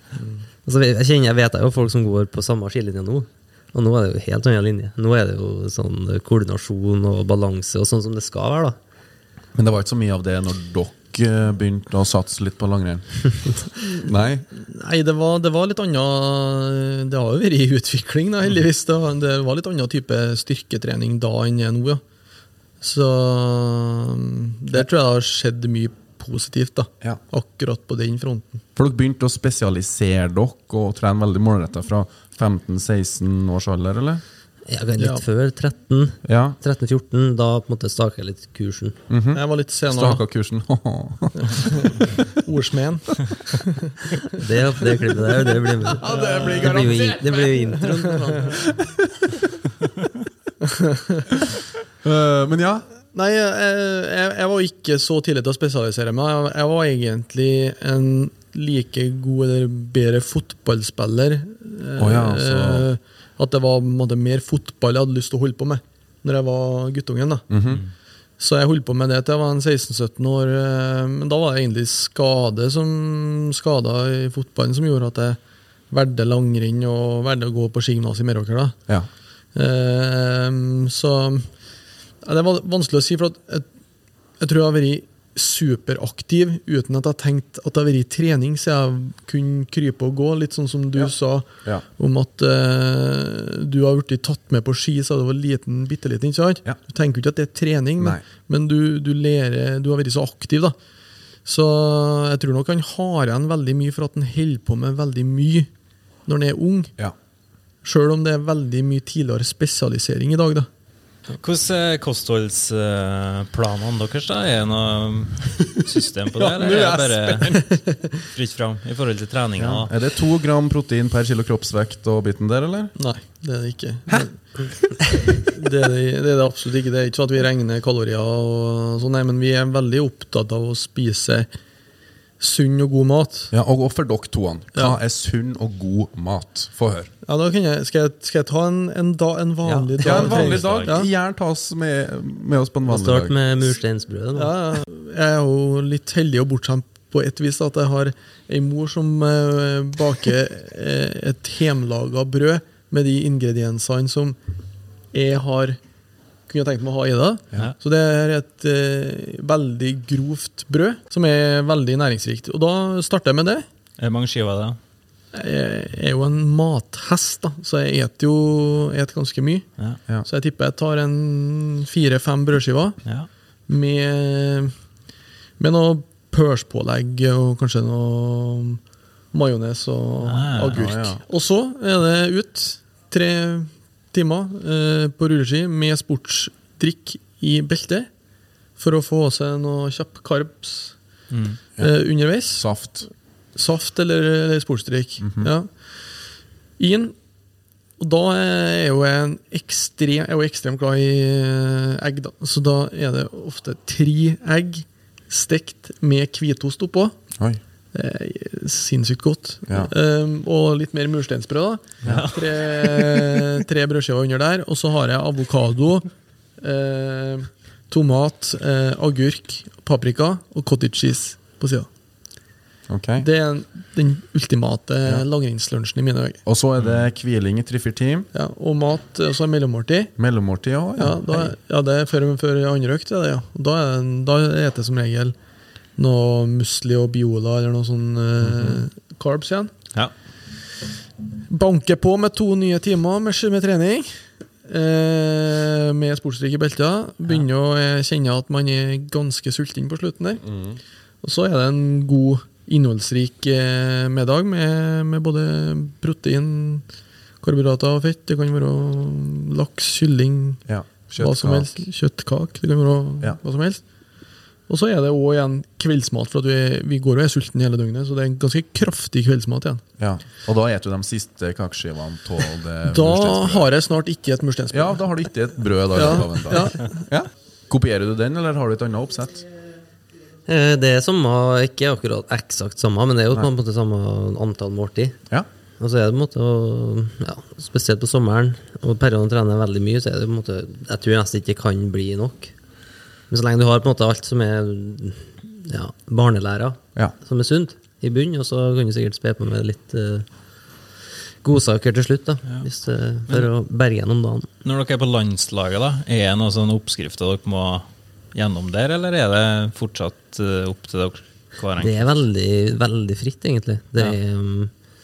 Altså, jeg kjenner, jeg vet jo folk som går på samme skillelinje nå, og nå er det jo helt annen linje. Nå er det jo sånn koordinasjon og balanse og sånn som det skal være, da. Men det var ikke så mye av det når dere begynte å satse litt på langrenn? Nei? Nei, det var, det var litt annet Det har jo vært i utvikling, da, heldigvis. Det var, det var litt annen type styrketrening da enn det er nå, ja. Så der det tror jeg har skjedd mye positivt, da. Ja. Akkurat på den fronten. For dere begynte å spesialisere dere og trene veldig målretta fra 15-16 års alder, eller? Ja, litt Ja. før 13. Ja. 13-14, da på en måte staka jeg litt kursen. Jeg var litt senere. Staka kursen. Ordsmeden. Det, det klippet der, det blir med. Ja, det blir det blir jo, in- det blir jo introen. Eh, men ja. Nei, jeg, jeg, jeg var ikke så tidlig til å spesialisere meg. Jeg, jeg var egentlig en like god eller bedre fotballspiller. Oh, ja, så- eh, At det var måte, mer fotball jeg hadde lyst til å holde på med Når jeg var guttungen. da Så jeg holdt på med det til jeg var en 16-17 år. eh, Men da var det egentlig skade som skada i fotballen som gjorde at jeg valgte langrenn og valgte å gå på skigymnas i Meråker. ja. Ehm, så ja, Det var vanskelig å si, for at jeg, jeg tror jeg har vært superaktiv uten at jeg har tenkt at det har vært trening, så jeg kunne krype og gå. Litt sånn som du Ja. sa Ja. om at uh, du har blitt tatt med på ski så du var liten, bitte liten. ikke? Ja. Du tenker jo ikke at det er trening, men, Nei. men du, du lærer, du har vært så aktiv. da. Så jeg tror nok han har igjen veldig mye for at han holder på med veldig mye når han er ung. ja. Sjøl om det er veldig mye tidligere spesialisering i dag. da. Hvordan er kostholdsplanene deres? da? Er det noe system på det, Ja, eller er det bare fritt fram i forhold til treninga? Ja. Er det to gram protein per kilo kroppsvekt og biten der, eller? Nei, det er det ikke. Det er det, det er det absolutt ikke. Det er ikke sånn at vi regner kalorier, og sånn, nei, men vi er veldig opptatt av å spise sunn og god mat. Ja, Og for dere to, hva Ja. er sunn og god mat? Få høre. Ja, da kan jeg, skal, jeg, skal jeg ta en, en, da, en vanlig Ja. dag? Ja, en vanlig dag. Ja. Gjerne ta oss med, med oss på en vanlig vanlig start dag. med mursteinsbrødet. Ja, ja. jeg er jo litt heldig og bortskjemt på et vis at jeg har ei mor som eh, baker eh, et hjemmelaga brød med de ingrediensene som jeg har kunne tenkt meg å ha i det. Ja. Så det er et eh, veldig grovt brød, som er veldig næringsrikt. Og da starter jeg med det. Er det mange skiver det? Jeg er jo en mathest, da, så jeg et jo et ganske mye. Ja. Ja. Så jeg tipper jeg tar en fire-fem brødskiver Ja. med, med noe pørspålegg og kanskje noe majones og Ah, agurk. ja, ja. Og så er det ut tre timer eh, på rulleski med sportsdrikk i beltet for å få seg noe kjapp karbs Mm. ja. underveis. Saft. Saft eller, eller sportsdrikk. Mhm. ja. Inn. Og da er jo jeg en ekstrem, jeg er jo ekstremt glad i eh, egg, da. Så da er det ofte tre egg stekt med hvitost oppå. Oi. Er sinnssykt godt. Ja. Um, og litt mer mursteinsbrød. Ja. Tre, tre brødskiver under der. Og så har jeg avokado, eh, tomat, eh, agurk, paprika og cottage cheese på sida. Okay. Det er den ultimate langrennslunsjen i mine øyne. Og så er det hviling i tre-fire timer. Ja, og mat, og så er mellommåltid. Mellommåltid ja, Ja, da, ja, det er før, før andre økt. ja. Og Da, er, det- da som regel noe musli og biola eller noe sånn eh, carbs igjen. Ja. Banker på med to nye timer med, med trening. Uh, med sportsdrikk i beltet. Begynner å eh, kjenne at man er ganske sulten på slutten der. Og så er det en god, innholdsrik eh, middag med, med både protein, karbohydrater og fett. Det kan være laks, kylling, Ja. hva som helst. Kjøttkake. Det kan være Ja. hva som helst. Og så er det òg igjen kveldsmat, for at vi, vi går og er sultne hele døgnet. Så det er en ganske kraftig kveldsmat igjen. Ja. Og da spiser du de siste kakeskivene av det Da har jeg snart ikke et mursteinsbrød. Ja, da har du ikke et brød da, ja, Ja, av en dag. Ja. Kopierer du den, eller har du et annet oppsett? Eh, Det er samme, ikke akkurat eksakt samme, men det er jo på en måte samme antall måltid. Ja. Og så er det på en måte å- ja, Spesielt på sommeren, og periodene trener veldig mye, så er det på en måte Jeg tror nesten ikke det kan bli nok. Men så lenge du har på en måte alt som er ja, barnelærer, Ja. som er sunt, i bunn, og så kan du sikkert spe på med litt uh, godsaker til slutt, da, hvis, eh, for å berge gjennom dagen. Når dere er på landslaget, da, er det noen sånne oppskrifter dere må gjennom der, eller er det fortsatt uh, opp til dere hver Det er veldig, veldig fritt, egentlig. Det er, um,